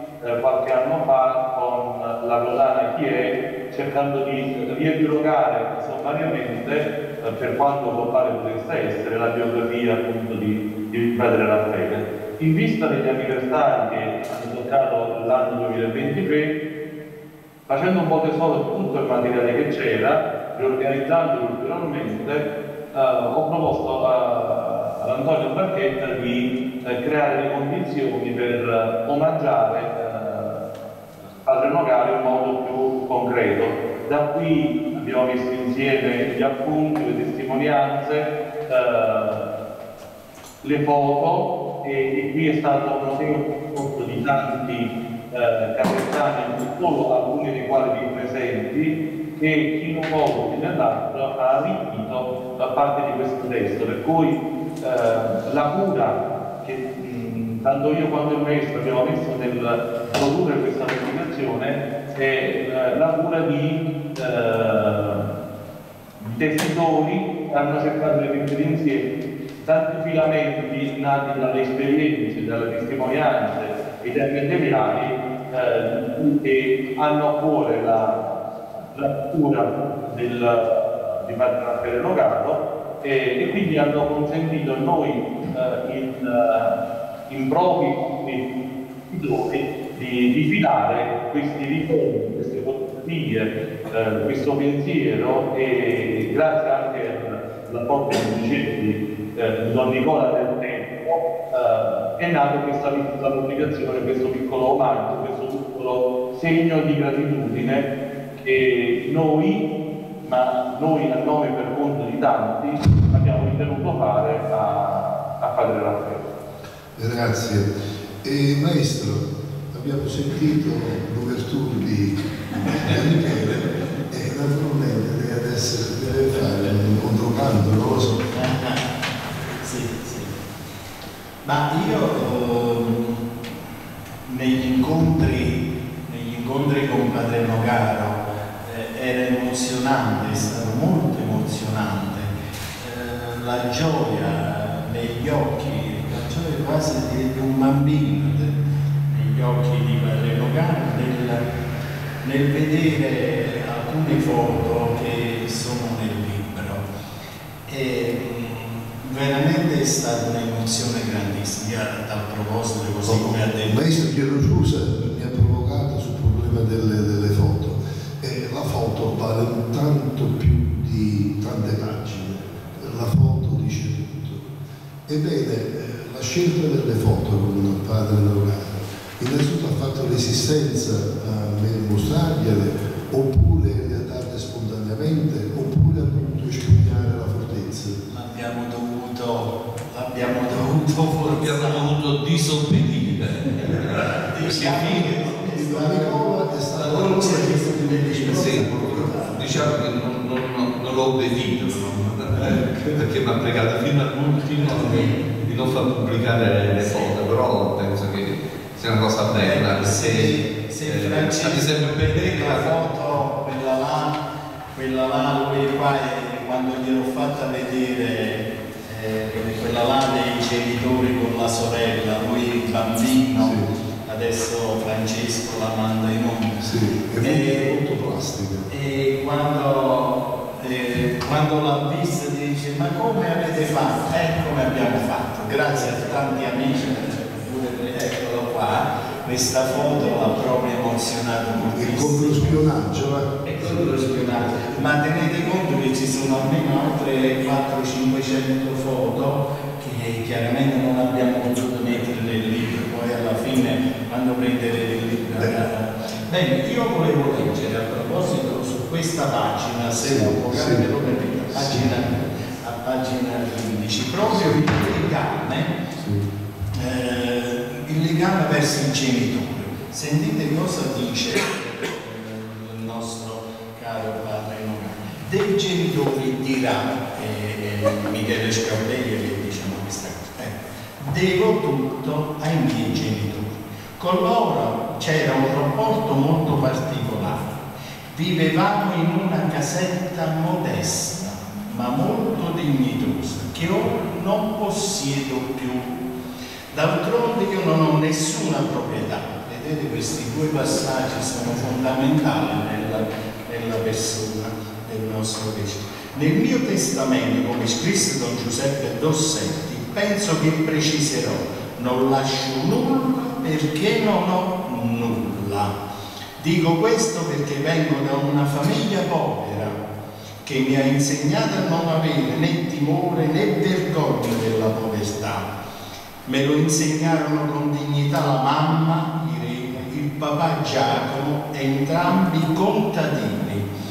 eh, qualche anno fa con la Rodana Chi è, cercando di riepilogare sommariamente, eh, per quanto globale potesse essere, la biografia appunto di, di Padre Raffaele. In vista degli anniversari che hanno toccato l'anno 2023, facendo un po' tesoro di tutto il materiale che c'era, riorganizzando culturalmente, eh, ho proposto ad Antonio Barchetta di eh, creare le condizioni per omaggiare eh, Padre Nogale in modo più concreto. Da qui abbiamo visto insieme gli appunti, le testimonianze, eh, le foto, e, e qui è stato un notevole di tanti eh, capezzani, non solo alcuni dei quali qui presenti, che chi modo chi nell'altro ha arricchito da parte di questo testo, per cui eh, la cura tanto io quanto il maestro abbiamo messo nel produrre questa pubblicazione è eh, la cura di eh, tessitori che hanno cercato di mettere insieme tanti filamenti nati dalle esperienze, dalle testimonianze e dai materiali eh, che hanno a cuore la, la cura del, di Padre Raffaele Logato e, e, quindi hanno consentito a noi eh, in, uh, in propri titoli di, di filare questi ricordi, queste fotografie, eh, questo pensiero e grazie anche all'apporto che dicevi eh, Don Nicola del Tempo, eh, è nata questa piccola pubblicazione, questo piccolo omaggio, questo piccolo segno di gratitudine che noi, ma noi a nome per conto di tanti, abbiamo ritenuto fare a, a Padre Raffaele. Grazie. E maestro, abbiamo sentito l'ouverture di Michele e naturalmente lei adesso deve fare un controcanto, non lo so. Ma io eh, negli, incontri, negli incontri con Padre Nogaro eh, era emozionante, è stato molto emozionante. Eh, la gioia negli occhi, gioia quasi di, un bambino negli occhi di Padre Nogaro nel, nel vedere alcune foto che sono nel libro. E, veramente è stata un'emozione grandissima a proposito così come ha detto maestro chiedo scusa mi ha provocato sul problema delle, delle foto. E la foto vale tanto più di tante pagine. La foto dice tutto. Ebbene eh, scelta delle foto con il padre Logano innanzitutto ha fatto resistenza a mostrargliele oppure le ha date spontaneamente oppure ha voluto escludiare la fortezza. L'abbiamo dovuto dovuto, abbiamo dovuto abbiamo dovuto disobbedire. Diciamo, è stato non c'è sì, diciamo che non, non, non l'ho obbedito perché mi ha pregato fino all'ultimo di non far pubblicare le foto, però penso che sia una cosa bella. Eh, se, se eh, Francesco vede la foto, quella là, quella là, lui qua, quando gliel'ho fatta vedere eh, quella là dei genitori con la sorella, lui bambino, sì. adesso Francesco la manda in onda. Sì, è e, molto plastica. E quando, eh, quando l'ha vista dice ma come avete fatto? Eh come abbiamo fatto, grazie a tanti amici, eccolo qua questa foto l'ha proprio emozionato moltissimo. E contro lo spionaggio, eh? E contro lo spionaggio. Ma tenete conto che ci sono almeno altre 400-500 foto che chiaramente non abbiamo potuto mettere nel libro, poi alla fine quando prenderete il libro Bene, io volevo leggere a proposito su questa pagina, se Sì, lo sì. me lo permette, a pagina, a pagina 15, proprio legame, eh, il legame verso il genitore. Sentite cosa dice eh, il nostro caro padre Nogari. Dei genitori dirà, eh, eh, Michele Scardelli che diciamo questa cosa, ecco, devo tutto ai miei genitori. Con loro c'era un rapporto molto particolare. Vivevamo in una casetta modesta, ma molto dignitosa, che ora non possiedo più. D'altronde io non ho nessuna proprietà. Vedete questi due passaggi sono fondamentali nella, nella persona del nostro Gesù. Nel mio testamento, come scrisse Don Giuseppe Dossetti, penso che preciserò, non lascio nulla perché non ho nulla. Dico questo perché vengo da una famiglia povera che mi ha insegnato a non avere né timore né vergogna della povertà. Me lo insegnarono con dignità la mamma Irene, il papà Giacomo, entrambi contadini,